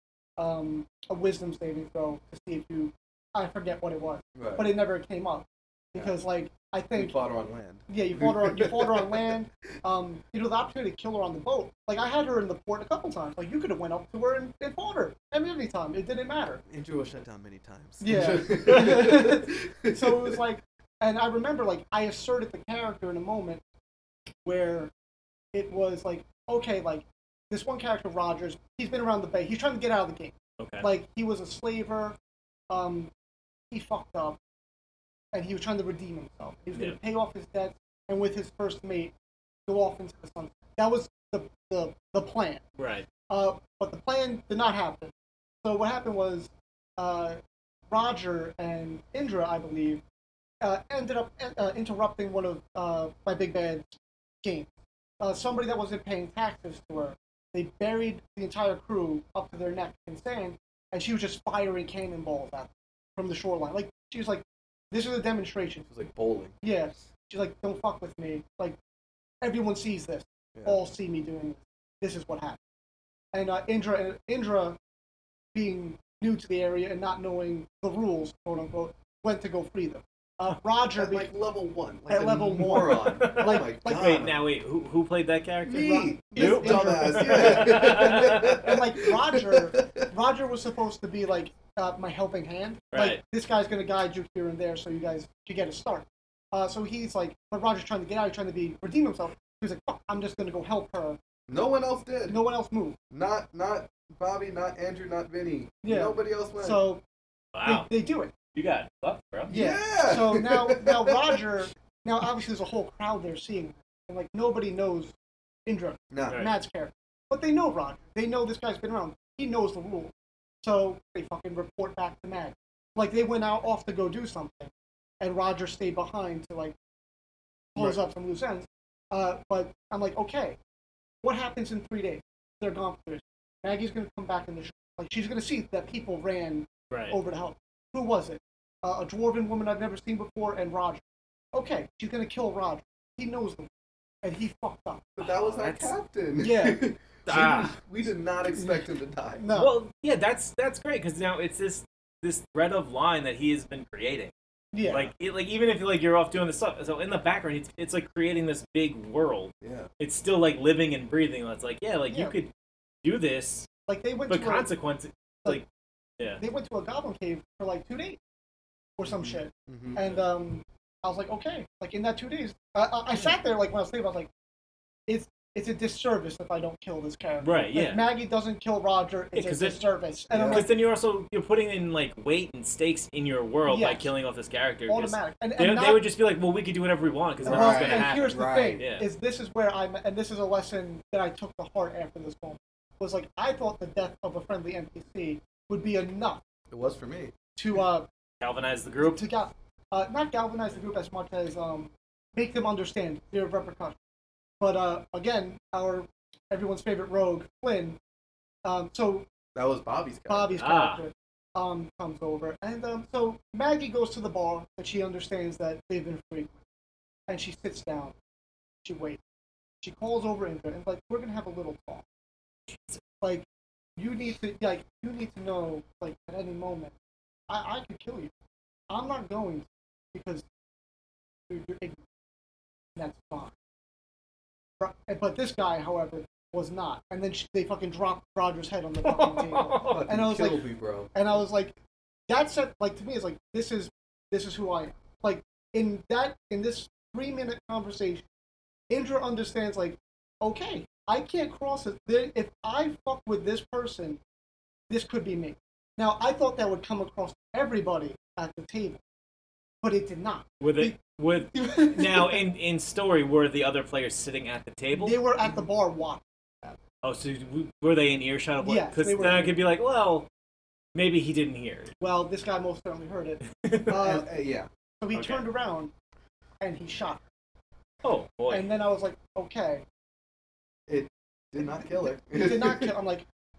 um a wisdom saving throw to see if you I forget what it was Right. but it never came up Yeah. because like I We think fought her on land. yeah, you fought her on you fought her on land. Um, you know, the opportunity to kill her on the boat. Like I had her in the port a couple times. Like you could have went up to her and, and fought her. I mean, any time it didn't matter. Andrew was shut down many times. Yeah. So it was like, and I remember like I asserted the character in a moment where it was like, okay, like this one character Rogers, he's been around the bay. He's trying to get out of the game. Okay. Like he was a slaver. Um, he fucked up, and he was trying to redeem himself. He was going Yeah. to pay off his debts, and with his first mate, go off into the sunset. That was the the, the plan. right. Uh, but the plan did not happen. So what happened was, uh, Roger and Indra, I believe, uh, ended up uh, interrupting one of uh, my big bad's games. Uh, somebody that wasn't paying taxes to her. They buried the entire crew up to their neck in sand, and she was just firing cannonballs at them from the shoreline. Like she was like, "This is a demonstration." It was like bowling. Yeah. She's like, don't fuck with me. Like, everyone sees this. Yeah. All see me doing this. This is what happened. And uh, Indra, Indra, being new to the area and not knowing the rules, quote unquote, went to go free them. Uh, Roger, At be- like level one. Like At a level one. moron. oh Like- my like- god. Wait, now wait, who, who played that character? Me, this Nope. dumbass. Yeah. and like Roger, Roger was supposed to be like uh, my helping hand. Right. Like this guy's gonna guide you here and there, so you guys you get a start. Uh, so he's like, but Roger's trying to get out, he's trying to be redeem himself. He's like, fuck, I'm just gonna go help her. no one else did. No one else moved. Not not Bobby, not Andrew, not Vinny. Yeah. Nobody else went. So Wow. they, they do it. You got luck, bro. yeah. So now, now Roger, now obviously there's a whole crowd there seeing, her, and like nobody knows Indra, no. Right. Matt's character, but they know Roger. They know this guy's been around. He knows the rules. So they fucking report back to Matt. Like they went out off to go do something, and Roger stayed behind to like close up some loose ends. Uh, but I'm like, okay, what happens in three days? They're gone for three days. Maggie's gonna come back in the show. Like she's gonna see that people ran Right. over to help. Who was it? Uh, a dwarven woman I've never seen before, and Roger. Okay, she's gonna kill Roger. He knows them, and he fucked up. But that was our That's- captain. Yeah. We- Ah. we did not expect him to die. No, Well, yeah, that's that's great because now it's this this thread of line that he has been creating. yeah, Like it, like even if like you're off doing this stuff, so in the background it's it's like creating this big world. Yeah. It's still like living and breathing. That's like yeah, like you Yeah. could do this, like they went but to a, consequences. they went to a goblin cave for like two days or some shit, Mm-hmm. Mhm. and um, I was like, okay, like in that two days, I, I, I sat there like when I was thinking, I was like, it's it's a disservice if I don't kill this character. Right, If yeah. Maggie doesn't kill Roger, it's 'cause a it- disservice, and I'm Yeah. Because like then you're also you're putting in like weight and stakes in your world by Yes. killing off this character. 'cause automatic. And, They, and they not- would just be like, well, we could do whatever we want because And Right. nothing's gonna also- and happen. here's the right, thing: yeah. is this is where I'm, and this is a lesson that I took to heart after this moment. Was like I thought the death of a friendly NPC would be enough It was for me. to uh Galvanize the group. to gal- uh, not galvanize the group as much as um make them understand their repercussions. But uh again, our everyone's favorite rogue Flynn, um, so That was Bobby's guy. Bobby's Ah. character um, comes over, and um, so Maggie goes to the bar, but she understands that they've been free, and she sits down. She waits. She calls over Indra and like, we're gonna have a little talk. Like, you need to like, you need to know like at any moment, I I could kill you. I'm not going to because you're, you're ignorant. And that's fine. Ro- But this guy, however, was not. And then she, they fucking dropped Roger's head on the fucking table Fucking and I was killed like- me, bro. and I was like, that's it. Like to me, it's like this is this is who I am. Like in that in this three minute conversation, Indra understands like, okay, I can't cross it. There- If I fuck with this person, this could be me. Now I thought that would come across to everybody at the table, but it did not. With it, with now in in story, were the other players sitting at the table? they were at the bar watching. Oh, so w- were they in earshot of what? Yes, Because they were. then I could be like, well, maybe he didn't hear. Well, this guy most certainly heard it. Uh, And- uh, yeah. so he Okay. turned around and he shot. Oh boy, And then I was like, okay. Did not kill her. He did not kill. I'm like,